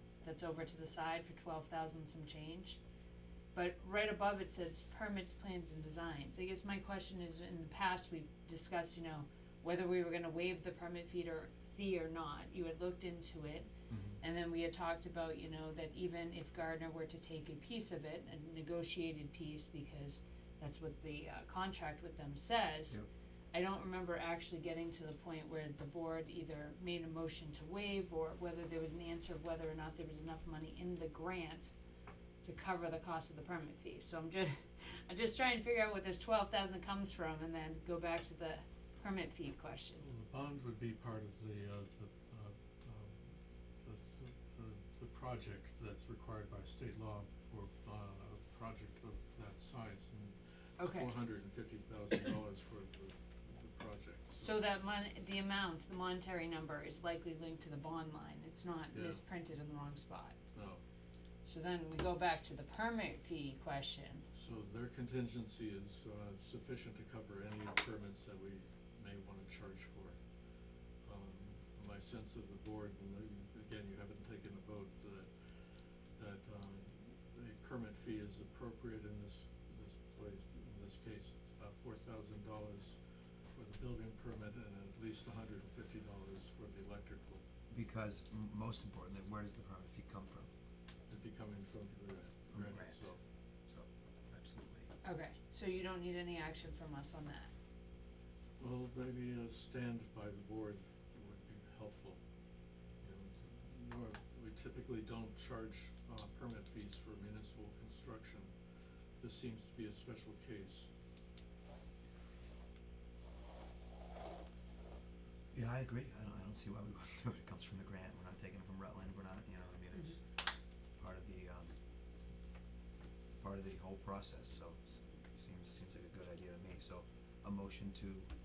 that's over to the side for twelve thousand some change. But right above it says permits, plans and designs, I guess my question is, in the past, we've discussed, you know, whether we were gonna waive the permit fee or, fee or not, you had looked into it. And then we had talked about, you know, that even if Gardner were to take a piece of it, a negotiated piece, because that's what the uh contract with them says. Yep. I don't remember actually getting to the point where the board either made a motion to waive or whether there was an answer of whether or not there was enough money in the grant to cover the cost of the permit fee, so I'm just, I'm just trying to figure out what this twelve thousand comes from and then go back to the permit fee question. Well, the bond would be part of the, uh, the, uh, um, the, the, the project that's required by state law for, uh, a project of that size, and it's Okay. four hundred and fifty thousand dollars for the, the project, So that mon- the amount, the monetary number is likely linked to the bond line, it's not Yeah. misprinted in the wrong spot. No, So then we go back to the permit fee question, so their contingency is, uh, sufficient to cover any permits that we may wanna charge for. Um, my sense of the board, and the- again, you haven't taken a vote, that, that, um, a permit fee is appropriate in this, this place, in this case, it's about four thousand dollars for the building permit and at least hundred and fifty dollars for the electrical, Because m- most importantly, where does the permit fee come from? it'd be coming from the grant, From the grant grant. itself. So, absolutely. okay, so you don't need any action from us on that, Well, maybe a stand by the board would be helpful. You know, to- nor, we typically don't charge, uh, permit fees for municipal construction. This seems to be a special case. Yeah, I agree. I don't, I don't see why we wouldn't do it. It comes from the grant. We're not taking it from Rutland. We're not, you know, I mean, it's part of the, um, part of the whole process, so s- seems, seems like a good idea to me. So, a motion to,